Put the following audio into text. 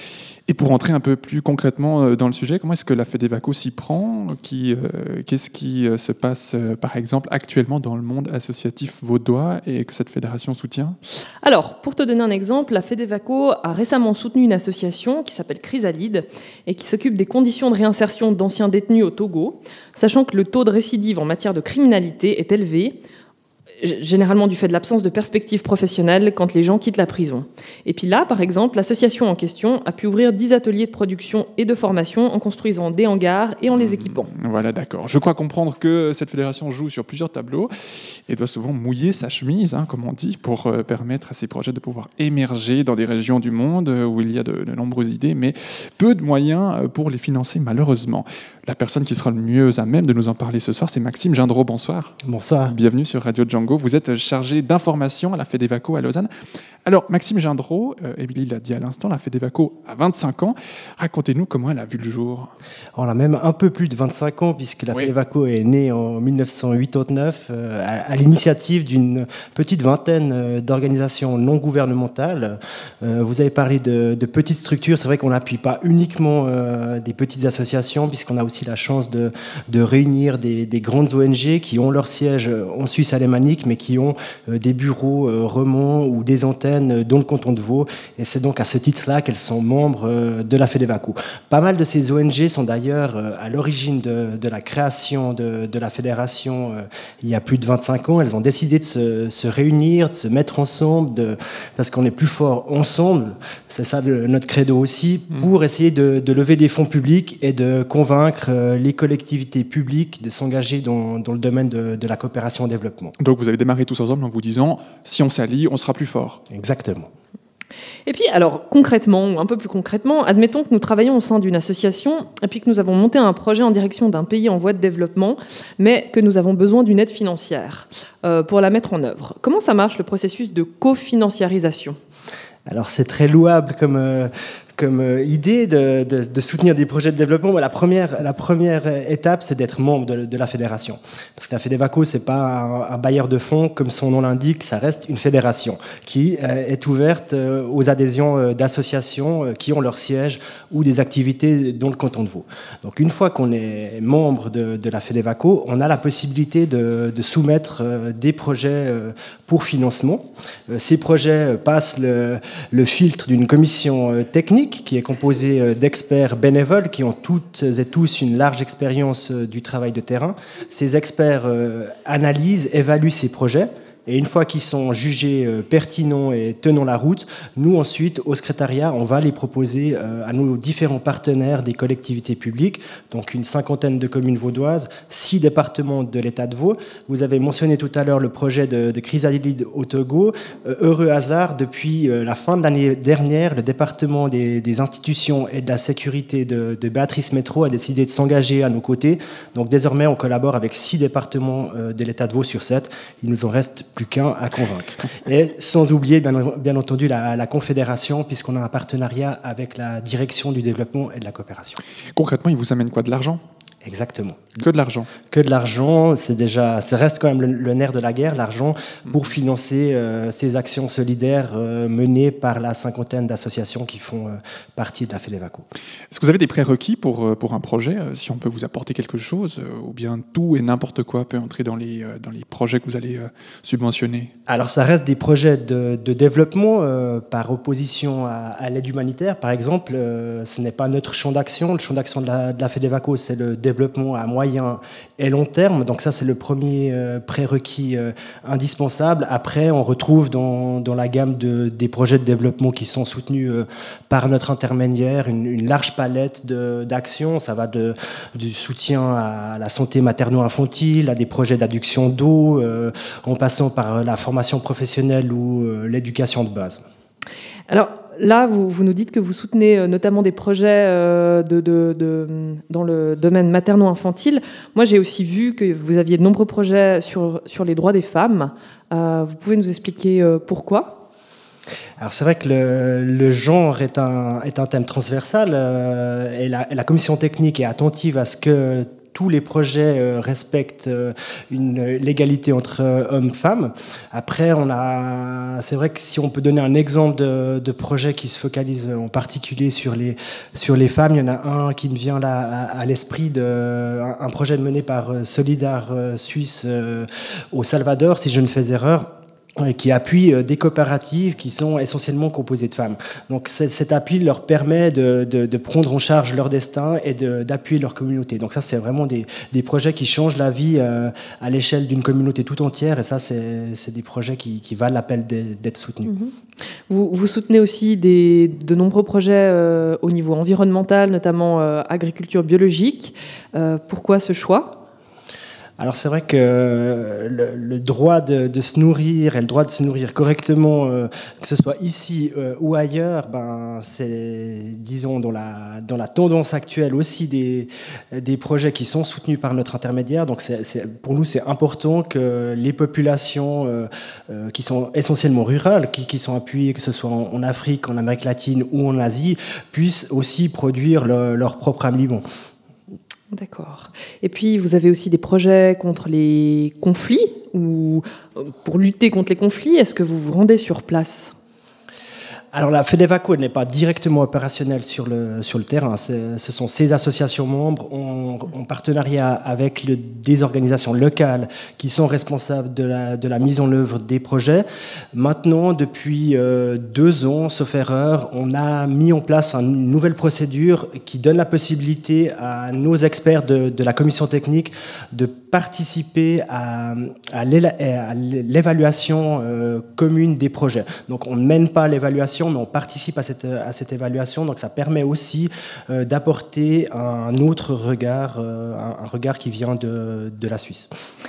Et pour entrer un peu plus concrètement euh, dans le sujet, comment est-ce que la Fédévaco s'y prend euh, Qu'est-ce qui euh, se passe, par exemple, actuellement dans le monde associatif vaudois et que cette fédération soutient? Alors, pour te donner un exemple, la Fédévaco a récemment soutenu une association qui s'appelle Chrysalide et qui s'occupe des conditions de réinsertion d'anciens détenus au Togo, sachant que le taux de récidive en matière de criminalité est élevé, généralement du fait de l'absence de perspective professionnelle quand les gens quittent la prison. Et puis là, par exemple, l'association en question a pu ouvrir 10 ateliers de production et de formation en construisant des hangars et en les équipant. Voilà, d'accord. Je crois comprendre que cette fédération joue sur plusieurs tableaux et doit souvent mouiller sa chemise, hein, comme on dit, pour euh, permettre à ces projets de pouvoir émerger dans des régions du monde euh, où il y a de, de nombreuses idées, mais peu de moyens euh, pour les financer, malheureusement. La personne qui sera le mieux à même de nous en parler ce soir, c'est Maxime Gindreau. Bonsoir. Bonsoir. Bienvenue sur Radio Django. Vous êtes chargé d'information à la FEDEVACO à Lausanne. Alors, Maxime Gendreau, euh, Émilie l'a dit à l'instant, la FEDEVACO a 25 ans. Racontez-nous comment elle a vu le jour. On a même un peu plus de 25 ans, puisque la Oui. FEDEVACO est née en 1989 euh, à, à l'initiative d'une petite vingtaine euh, d'organisations non gouvernementales. Euh, vous avez parlé de, de petites structures. C'est vrai qu'on n'appuie pas uniquement des petites associations, puisqu'on a aussi la chance de, de réunir des, des grandes ONG qui ont leur siège en Suisse alémanique, mais qui ont euh, des bureaux euh, Remont ou des antennes euh, dans le canton de Vaud. Et c'est donc à ce titre-là qu'elles sont membres de la FEDEVACO. Pas mal de ces ONG sont d'ailleurs à l'origine de, de la création de, de la fédération il y a plus de 25 ans. Elles ont décidé de se, se réunir, de se mettre ensemble, de, parce qu'on est plus fort ensemble. C'est ça le- notre credo aussi, pour essayer de, de lever des fonds publics et de convaincre les collectivités publiques de s'engager dans, dans le domaine de, de la coopération au développement. Donc, vous avez démarré tous ensemble en vous disant si on s'allie, on sera plus fort. Exactement. Et puis, alors, concrètement, ou un peu plus concrètement, admettons que nous travaillons au sein d'une association et puis que nous avons monté un projet en direction d'un pays en voie de développement, mais que nous avons besoin d'une aide financière euh, pour la mettre en œuvre. Comment ça marche le processus de cofinanciarisation? Alors c'est très louable comme, euh, comme euh, idée de, soutenir des projets de développement. La première, première étape, c'est d'être membre de, la fédération. Parce que la FEDEVACO, c'est pas un, bailleur de fonds, comme son nom l'indique, ça reste une fédération qui euh, est ouverte euh, aux adhésions euh, d'associations euh, qui ont leur siège ou des activités dans le canton de Vaud. Donc une fois qu'on est membre de, la FEDEVACO, on a la possibilité de, soumettre euh, des projets euh, pour financement. Euh, Ces projets euh, passent le, filtre d'une commission euh, qui est composée euh, d'experts bénévoles qui ont toutes et tous une large expérience euh, du travail de terrain. Ces experts euh, analysent, évaluent ces projets. Et une fois qu'ils sont jugés euh, pertinents et tenant la route, nous ensuite, au secrétariat, on va les proposer euh, à nos différents partenaires des collectivités publiques, donc une cinquantaine de communes vaudoises, six départements de l'État de Vaud. Vous avez mentionné tout à l'heure le projet de, de chrysalide au Togo. Euh, heureux hasard, depuis la fin de l'année dernière, le département des, institutions et de la sécurité de, de Béatrice Métro a décidé de s'engager à nos côtés. Donc désormais, on collabore avec six départements de l'État de Vaud sur sept. Il nous en reste plus qu'un à convaincre. Et sans oublier, bien, entendu, la Confédération, puisqu'on a un partenariat avec la Direction du développement et de la coopération. Concrètement, il vous amène quoi? De l'argent? Exactement. Que de l'argent. Que de l'argent, c'est déjà, ça reste quand même le, le nerf de la guerre, l'argent pour financer euh, ces actions solidaires euh, menées par la cinquantaine d'associations qui font euh, partie de la FEDEVACO. Est-ce que vous avez des prérequis pour, pour un projet Si on peut vous apporter quelque chose, ou bien tout et n'importe quoi peut entrer dans les, dans les projets que vous allez subventionner? Alors, ça reste des projets de, de développement par opposition à, à l'aide humanitaire. Par exemple, ce n'est pas notre champ d'action. Le champ d'action de la, de la FEDEVACO, c'est le développement à moyen et long terme. Donc ça, c'est le premier euh, prérequis euh, indispensable. Après, on retrouve dans, la gamme de, des projets de développement qui sont soutenus euh, par notre intermédiaire une, large palette d'actions. Ça va de, du soutien à la santé materno-infantile, à des projets d'adduction d'eau, en passant par la formation professionnelle ou l'éducation de base. Alors là, vous, nous dites que vous soutenez euh, notamment des projets euh, dans le domaine materno-infantile. Moi, j'ai aussi vu que vous aviez de nombreux projets sur, les droits des femmes. Euh, vous pouvez nous expliquer pourquoi? Alors c'est vrai que le, genre est un, thème transversal et la commission technique est attentive à ce que tous les projets euh, respectent euh, une l'égalité entre euh, hommes et femmes. Après, on a, c'est vrai que si on peut donner un exemple de, projet qui se focalise en particulier sur les, sur les femmes, il y en a un qui me vient là à, l'esprit, de, un, projet mené par Solidar Suisse au Salvador, si je ne fais erreur qui appuie euh, des coopératives qui sont essentiellement composées de femmes. Donc cet appui leur permet de, prendre en charge leur destin et d'appuyer leur communauté. Donc ça, c'est vraiment des, projets qui changent la vie euh, à l'échelle d'une communauté tout entière. Et ça, c'est des projets qui, qui valent l'appel d'être soutenus. vous, vous soutenez aussi de nombreux projets euh, au niveau environnemental, notamment agriculture biologique. Pourquoi ce choix? Alors c'est vrai que le, le droit de, se nourrir et le droit de se nourrir correctement, euh, que ce soit ici euh, ou ailleurs, ben, c'est, disons, dans la, dans la tendance actuelle aussi des, des projets qui sont soutenus par notre intermédiaire. Donc pour nous, c'est important que les populations euh, euh, qui sont essentiellement rurales, qui, qui, sont appuyées, que ce soit en, Afrique, en Amérique latine ou en Asie, puissent aussi produire le, leur propre aliment. D'accord. Et puis, vous avez aussi des projets contre les conflits ou pour lutter contre les conflits. Est-ce que vous vous rendez sur place? Alors la FEDEVACO n'est pas directement opérationnelle sur le, sur le terrain. Ce sont ces associations membres en, en partenariat avec le, des organisations locales qui sont responsables de la, de la, mise en œuvre des projets. Maintenant, depuis euh, deux ans, sauf erreur, on a mis en place une nouvelle procédure qui donne la possibilité à nos experts de, de la commission technique de participer à, l'évaluation euh, commune des projets. Donc on ne mène pas l'évaluation mais on participe à cette, à cette évaluation. Donc ça permet aussi euh, d'apporter un autre regard, euh, un, un, regard qui vient de, de la Suisse.